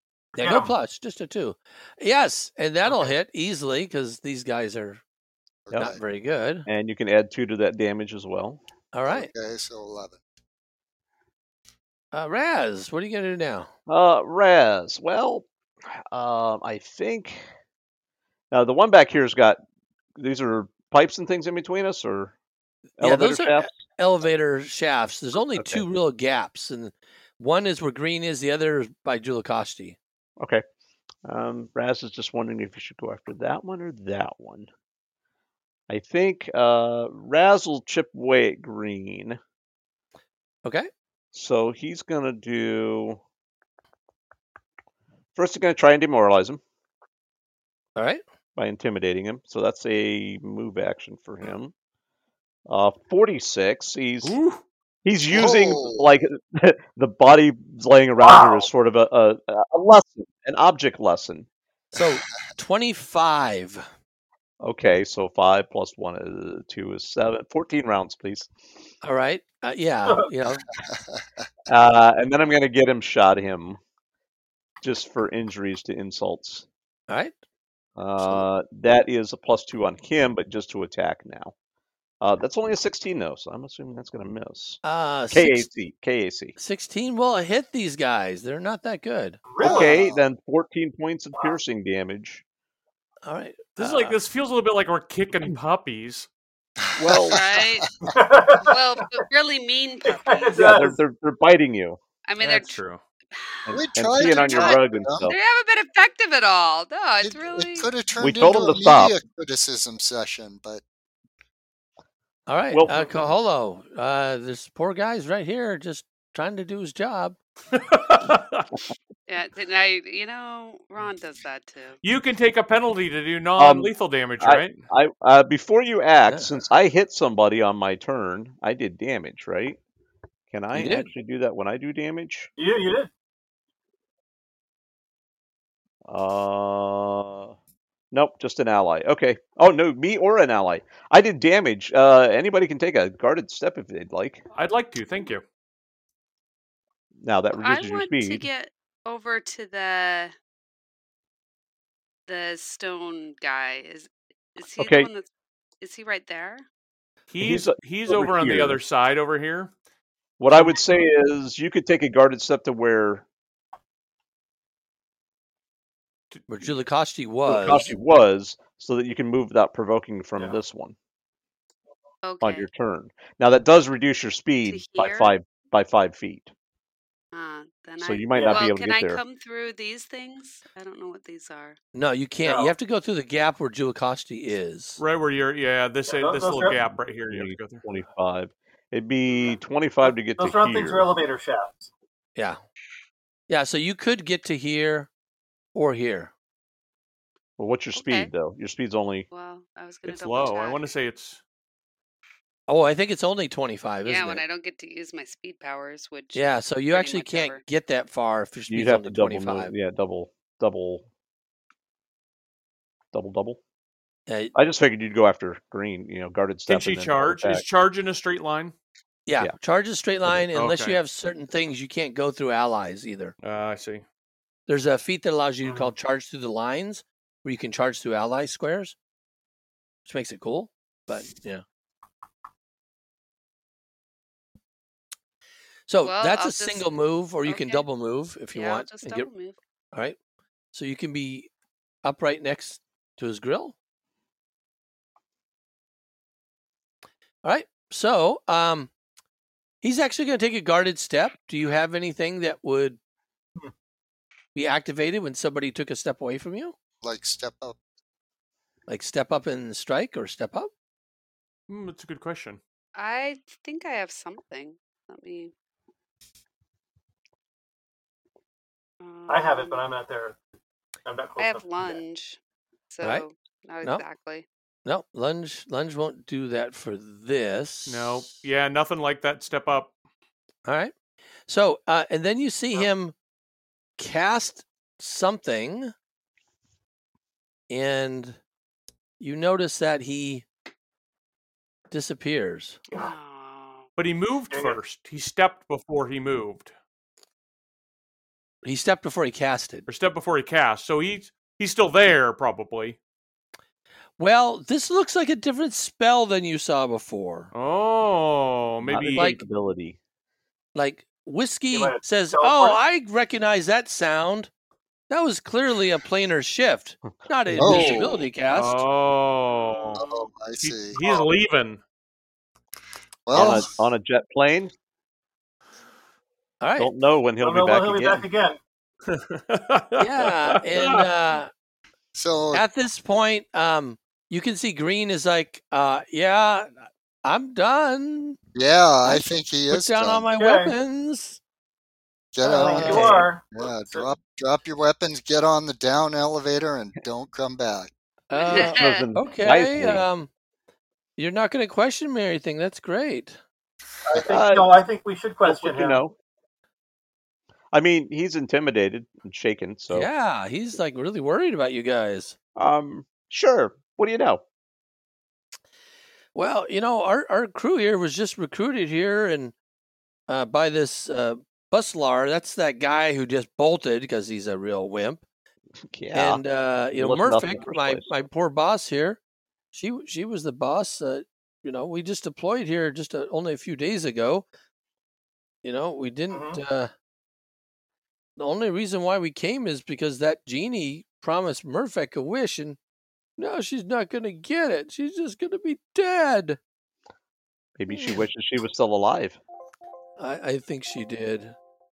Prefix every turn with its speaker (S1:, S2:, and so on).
S1: Yeah, no
S2: Yeah.
S1: plus, just a two. Yes, and that'll
S2: Okay.
S1: hit easily because these guys are
S3: Okay.
S1: not very good.
S4: And you can add two to that damage as well.
S1: All right,
S3: Okay, so eleven.
S1: uh, Raz, what are you gonna do now?
S4: Uh, Raz. Well, um, I think now the one back here's got these are pipes and things in between us, or
S1: Yeah,
S4: elevator
S1: those are-
S4: shafts?
S1: Elevator shafts. There's only
S4: Okay.
S1: two real gaps, and one is where green is, the other is by Julacosti.
S4: Okay. Um, Raz is just wondering if you should go after that one or that one. I think uh, Raz will chip away at green,
S1: Okay,
S4: so he's gonna do. First, he's gonna try and demoralize him.
S1: all right.
S4: by intimidating him. So that's a move action for him. Uh, 46. He's he's using
S3: Whoa.
S4: like the body laying around her
S2: Wow.
S4: as sort of a, a a lesson, an object lesson.
S1: So twenty-five.
S4: Okay, so five plus one is two is seven. 14 rounds, please.
S1: All right. Uh, yeah, you know,
S4: Uh, and then I'm gonna get him shot him, just for injuries to insults.
S1: all right.
S4: Uh, that is a plus two on him, but just to attack now. Uh, that's only a 16 though, so I'm assuming that's gonna miss.
S1: Uh, six,
S4: KAC. KAC.
S1: sixteen. Well, hit these guys. They're not that good.
S2: Really?
S4: Okay,
S3: Wow.
S4: then 14 points of piercing damage.
S1: All right.
S5: This is
S1: uh,
S5: like this feels a little bit like we're kicking puppies. Oh,
S4: Well,
S6: Right? well, but really mean puppies.
S2: It
S4: yeah, they're,
S2: does.
S4: they're, they're biting you
S6: I mean,
S5: That's
S6: they're
S5: true.
S4: and,
S3: We
S4: and
S3: tried
S4: peeing
S3: to
S4: on your
S3: talk
S4: rug
S3: to
S4: and
S3: them.
S4: stuff.
S6: they haven't been effective at all. No,
S3: It,
S6: it's really
S3: it could have turned
S4: We told
S3: into
S4: them
S3: a
S4: to stop.
S3: media criticism session, but
S1: All right,
S4: Well-
S1: uh, Caholo, uh, this poor guy's right here just trying to do his job.
S6: yeah. th- Now Uh, you know Ron does that too.
S5: you can take a penalty to do non-lethal damage,
S4: Um, I-
S5: right?
S4: I uh, Before you act,
S1: Yeah.
S4: since I hit somebody on my turn, I did damage, right? Can I
S1: did.
S4: actually do that when I do damage?
S2: Yeah, you did.
S4: Uh, nope, just an ally. Okay. Oh no, me or an ally. I did damage. Uh, anybody can take a guarded step if they'd like.
S5: I'd like to. Thank you.
S4: Now that
S6: I
S4: reduces your
S6: want
S4: speed.
S6: to get over to the the stone guy. Is is he
S4: Okay.
S6: the one that's is he right there?
S5: He's
S4: He's, uh,
S5: he's,
S4: over
S5: over, on the
S4: here.
S5: other side over here.
S4: What I would say is you could take a guarded step to where
S1: Where Julikosti was.
S4: Koshi was, so that you can move without provoking from
S2: Yeah.
S4: this one
S6: Okay.
S4: on your turn. Now that does reduce your speed by
S6: here?
S4: five by five feet,
S6: Uh, then
S4: so
S6: I,
S4: you might
S6: well,
S4: not be able to
S6: can
S4: get
S6: I
S4: there.
S6: come through these things? I don't know what these are.
S1: No, you can't. You
S2: No.
S1: have to go through the gap where Julikosti is.
S5: Right where you're. Yeah, this
S2: Yeah,
S5: this
S2: those
S5: little
S2: are-
S5: gap right here. You have to go through.
S4: Twenty-five. It'd be twenty-five to get
S2: Those
S4: to
S2: round things are
S4: here.
S2: elevator shafts.
S1: Yeah. Yeah, so you could get to here or here.
S4: Well, what's your speed
S6: Okay.
S4: though? Your speed's only
S6: Well, I was gonna
S5: It's
S6: double
S5: low. I
S6: check.
S5: want to say it's.
S1: Oh, I think it's only 25,
S6: Yeah,
S1: isn't
S6: when
S1: it?
S6: I don't get to use my speed powers, which
S1: Yeah, so you
S6: pretty
S1: actually
S6: much
S1: can't
S6: over.
S1: get that far if your
S4: you
S1: speed's
S4: have
S1: only
S4: to double. mo-
S1: 25.
S4: Yeah, double, double, double, double.
S1: Uh,
S4: I just figured you'd go after green. You know, guarded step.
S5: Can she
S4: and then double
S5: charge? Is
S4: attack.
S5: charge in a straight line?
S1: yeah,
S4: Yeah.
S1: charge is straight line unless
S5: Okay.
S1: you have certain things you can't go through allies either.
S5: Uh, I see.
S1: There's a feat that allows you to
S2: Mhm.
S1: call
S6: Mm-hmm.
S1: charge through the lines where you can charge through ally squares, which makes it cool. But yeah. So
S6: Well,
S1: that's
S6: I'll
S1: a
S6: just-
S1: single move, or you can
S6: okay.
S1: double move if you
S6: yeah, I'll
S1: want.
S6: just
S1: and
S6: double
S1: get-
S6: move.
S1: all right. So you can be upright next to his grill. All right. So um, he's actually going to take a guarded step. Do you have anything that would be activated when somebody took a step away from you?
S3: Like step up.
S1: like step up and strike or step up
S5: Hmm, that's a good question.
S6: I think I have something. Let me.
S2: I have it, but
S6: Um,
S2: I'm not there. I'm not close
S6: I have
S2: enough to do that.
S6: lunge, so
S1: Right.
S6: not
S1: No.
S6: exactly.
S1: no lunge lunge won't do that for this
S5: No. Yeah, nothing like that. Step up.
S1: all right so uh and then you see
S2: Uh.
S1: him cast something and you notice that he disappears
S6: Oh,
S5: But he moved
S2: Yeah, yeah.
S5: first. He stepped before he moved,
S1: he stepped before he casted
S5: or stepped before he cast. So he's he's still there probably.
S1: well this looks like a different spell than you saw before
S5: Oh,
S4: Not
S5: maybe
S4: a
S1: Like-
S4: ability.
S1: like whiskey
S2: might have
S1: says
S2: teleported.
S1: oh i recognize that sound that was clearly a planar shift not an
S3: Oh.
S1: invisibility cast
S5: Oh,
S3: Oh, I
S5: He-
S3: see.
S5: he's leaving.
S3: Well,
S4: on a on a jet plane.
S1: all right
S4: Don't know when he'll
S2: Don't
S4: be
S2: know
S4: back
S2: when he'll be
S4: again.
S2: back again.
S1: yeah, and uh,
S3: so
S1: at this point, um, you can see Green is like, uh, yeah, I'm done.
S3: yeah, I think he
S1: Put
S3: is.
S1: down all
S3: done.
S1: my
S2: Okay.
S1: weapons.
S3: Get
S1: Uh,
S3: out.
S2: Well,
S3: of
S2: you
S3: the-
S1: Okay.
S2: are.
S3: Yeah, drop drop your weapons. Get on the down elevator and don't come back.
S1: Uh,
S4: Chosen
S1: okay,
S4: wisely.
S1: um, you're not going to question me or anything. That's great.
S2: I think,
S4: Uh,
S2: no, I think we should
S4: Just
S2: question
S4: let you
S2: him.
S4: know. I mean, he's intimidated and shaken, so
S1: Yeah, he's like really worried about you guys.
S4: um, sure. What do you know?
S1: Well, you know, our our crew here was just recruited here and uh, by this uh, Buslar. That's that guy who just bolted because he's a real wimp.
S4: Yeah,
S1: And uh, you know,
S4: Left nothing
S1: Murphic,
S4: in the first
S1: my
S4: place.
S1: my poor boss here, she w- she was the boss. Uh, you know, we just deployed here just uh only a few days ago. You know, we didn't. Uh, the only reason why we came is because that genie promised Murphic a wish, and no, she's not going to get it. She's just going to be dead.
S4: maybe she wishes she was still alive.
S1: I, I think she did.